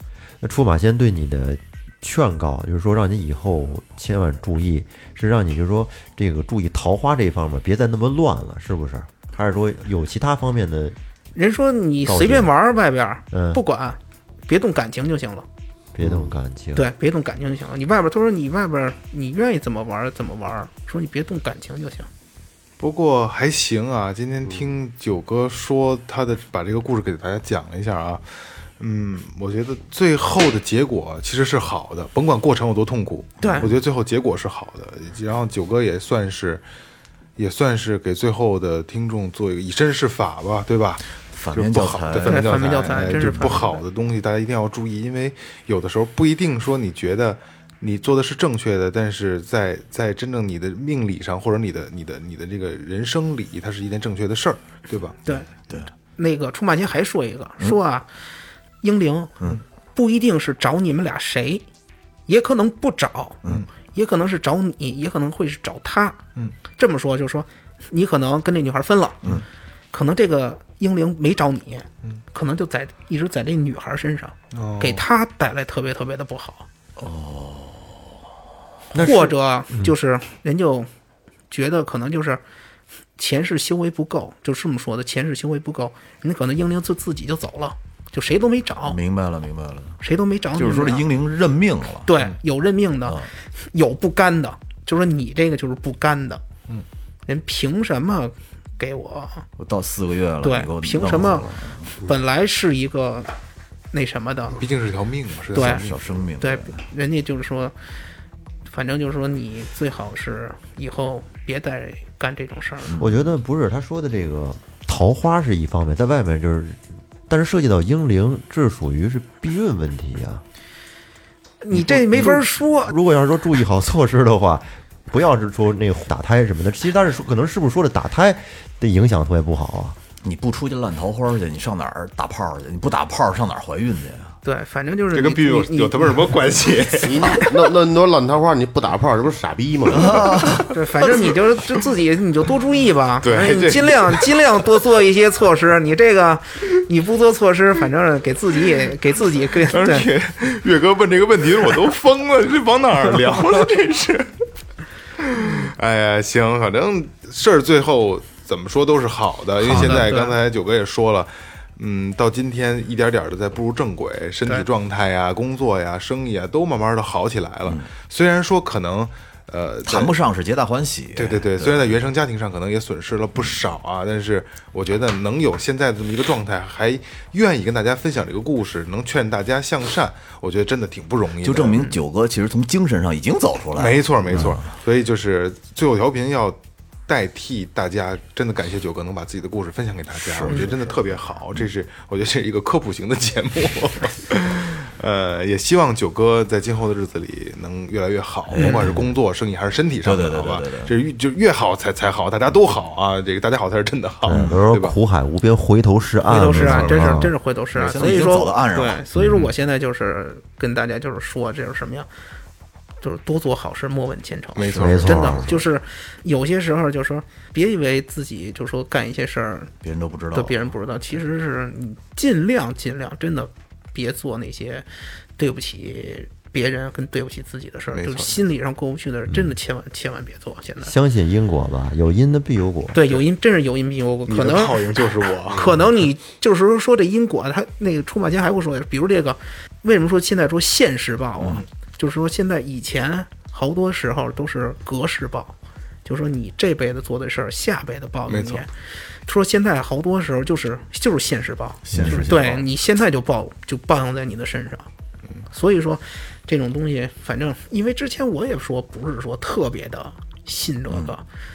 那出马仙对你的劝告，就是说让你以后千万注意，是让你就是说这个注意桃花这一方面，别再那么乱了，是不是？还是说有其他方面的？人说你告诫随便玩儿外边儿嗯，不管，别动感情就行了。别动感情。，对，别动感情就行了。你外边儿，他说你外边儿，你愿意怎么玩儿怎么玩儿，说你别动感情就行。不过还行啊，今天听九哥说他的，把这个故事给大家讲了一下啊。嗯，我觉得最后的结果其实是好的，甭管过程有多痛苦，对我觉得最后结果是好的。然后九哥也算是，也算是给最后的听众做一个以身试法吧，对吧？反就面是不教好材的，反面对反面教教材哎真是就反不面教好材的东西，大家一定要注意，因为有的时候不一定说你觉得你做的是正确的，但是在在真正你的命理上，或者你的你的你的这个人生里，它是一件正确的事儿，对吧？对对，那个出马前还说一个，说啊，英灵，嗯，不一定是找你们俩谁，也可能不找，嗯，也可能是找你，也可能会是找他，嗯，这么说就是说，你可能跟这女孩分了，嗯，可能这个英灵没找你，嗯，可能就在一直在这女孩身上，哦给她带来特别特别的不好，哦，或者就是人就觉得可能就是。前世修为不够，就是这么说的。前世修为不够，人家可能英灵就自己就走了，就谁都没找，明白了，明白了，谁都没找你就们俩。是说这英灵认命了，嗯啊对，有认命的，有不甘的，就说你这个就是不甘的，嗯，人凭什么给我？我到四个月了，对你给我，凭弄什么死了本来是一个那什么的，毕竟是条命嘛，是对条命小生命？对，人家就是说，反正就是说你最好是以后别再干这种事儿了。嗯我觉得不是他说的这个。桃花是一方面，在外面就是，但是涉及到英灵，这属于是避孕问题啊。你这没法说，如果要是说注意好措施的话，不要是说那个打胎什么的，其实但是说可能是不是说的打胎的影响特别不好啊？你不出去烂桃花去，你上哪儿打炮去？你不打炮上哪儿怀孕去呀？对，反正就是这跟你避孕有你有他妈什么关系？ 你那那你说烂桃花，你不打炮，这不是傻逼吗？ 对，反正你就是就自己你就多注意吧，对反正这你尽量尽量多做一些措施。你这个你不做措施，反正给自己也给自己给而对且 岳哥问这个问题，我都疯了，这往哪儿聊了？这是。哎呀，行，反正事儿最后怎么说都是好的，因为现在对刚才九哥也说了。嗯，到今天一点点的在步入正轨，身体对状态呀、工作呀、生意啊，都慢慢的好起来了。嗯虽然说可能，呃，在谈不上是皆大欢喜。对对对，虽然在原生家庭上可能也损失了不少啊，嗯但是我觉得能有现在这么一个状态，还愿意跟大家分享这个故事，能劝大家向善，我觉得真的挺不容易的。就证明九哥其实从精神上已经走出来了。没错没嗯错，所以就是最后调频要。代替大家，真的感谢九哥能把自己的故事分享给大家，我觉得真的特别好。这是我觉得这是一个科普型的节目，呃，也希望九哥在今后的日子里能越来越好，甭管是工作、生意还是身体上的，对哎对好对吧对对？对这越就越好才才好，大家都好啊！这个大家好才是真的哎好，嗯，比如对说吧？苦海无边，回头是岸哦嘛，回头是岸，真是啊真是回头是岸。现在所以已经走到说岸上了对，嗯所以说我现在就是跟大家就是说这是什么呀？就是多做好事，莫问前程。没错没错真的就是有些时候就是说，别以为自己就说干一些事儿别人都不知道都。别人不知道，其实是你尽量尽量真的别做那些对不起别人跟对不起自己的事没儿，就是错心理上过不去的事儿，真的千万千万别做。现在相信因果吧，有因的必有果。对有因真是有因必有果，你可的啊能 泡影就是我，可能你就是说说这因果，他那个出马前还会说，比如这个，为什么说现在说现世报啊？嗯就是说现在以前好多时候都是隔世报，就是说你这辈子做的事儿，下辈子报应没你错。说现在好多时候就是就是现世报，现世就是报对你现在就报就报应在你的身上。所以说，这种东西，反正因为之前我也说不是说特别的信这个，嗯